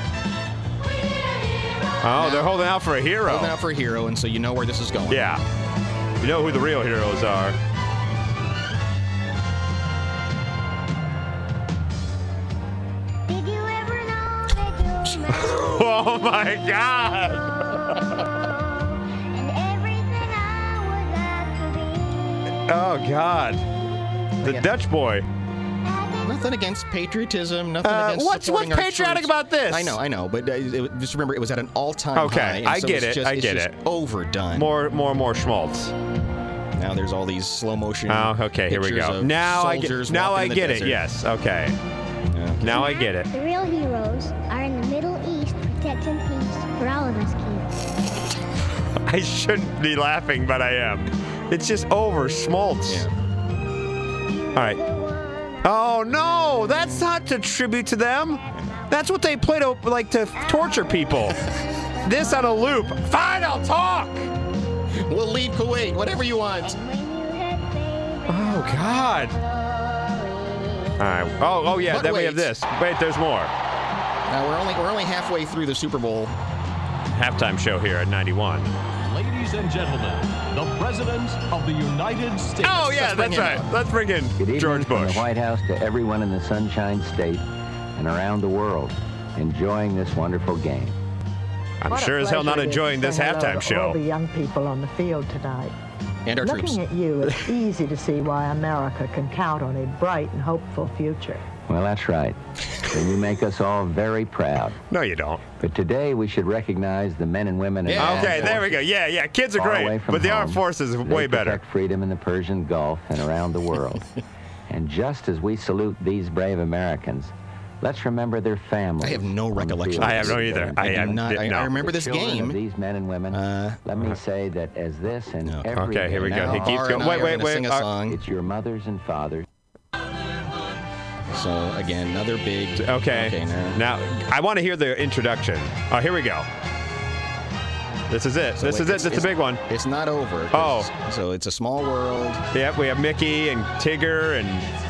Oh, they're holding out for a hero. Holding out for a hero, and so you know where this is going. Yeah. You know who the real heroes are. oh my god. oh god. The Dutch boy. Nothing against patriotism. Nothing Uh, against what's- supporting what's our patriotic troops. about this? I know, I know, but uh, it, just remember it was at an all-time Okay, high. and I so get it's it, just- I it's get just it. Overdone. More, more, more Schmaltz. Now there's all these slow motion. Oh, okay, here we pictures go. of Now I get, soldiers now walking I in the get it. desert. Yes. Okay. Now I get it. The real heroes are in the Middle East protecting peace for all of us kids. I shouldn't be laughing, but I am. It's just over Schmaltz. All right. Oh no, that's not a tribute to them. That's what they play to like to torture people. this on a loop. Fine, I'll talk. We'll leave Kuwait, whatever you want. Oh God. All right. Oh, oh yeah. But then we have wait. this. Wait, there's more. Now we're only we're only halfway through the Super Bowl. Halftime show here at 91. Ladies and gentlemen, the President of the United States. Oh yeah, that's right. Let's bring in Good evening George from Bush. the White House to everyone in the Sunshine State and around the world enjoying this wonderful game. I'm What a sure as hell pleasure not it is enjoying to this say hello halftime to show. All the young people on the field tonight. And our Looking at troops. you, it's easy to see why America can count on a bright and hopeful future. Well, that's right. And you make us all very proud. No, you don't. But today we should recognize the men and women. in Yeah. armed Okay, there we forces go. Yeah, yeah. Kids are far great, away from but the armed home. forces are They way better. protect freedom in the Persian Gulf and around the world. and just as we salute these brave Americans, let's remember their families. I have no recollection. I have no either. I, do I, not. did- I, no. I remember this The children game. Uh, Of these men and women. let Uh-huh. me say that as this and every Okay, here we day go. now He keeps are going. and Wait, I are wait, gonna wait. sing a Uh, song. It's your mothers and fathers. So again, another big. Uh, Okay. now. I want to hear the introduction. Oh, here we go. This is it. this is it. That's a big one. It's not over. Oh. So it's a small world. Yep. We have Mickey and Tigger and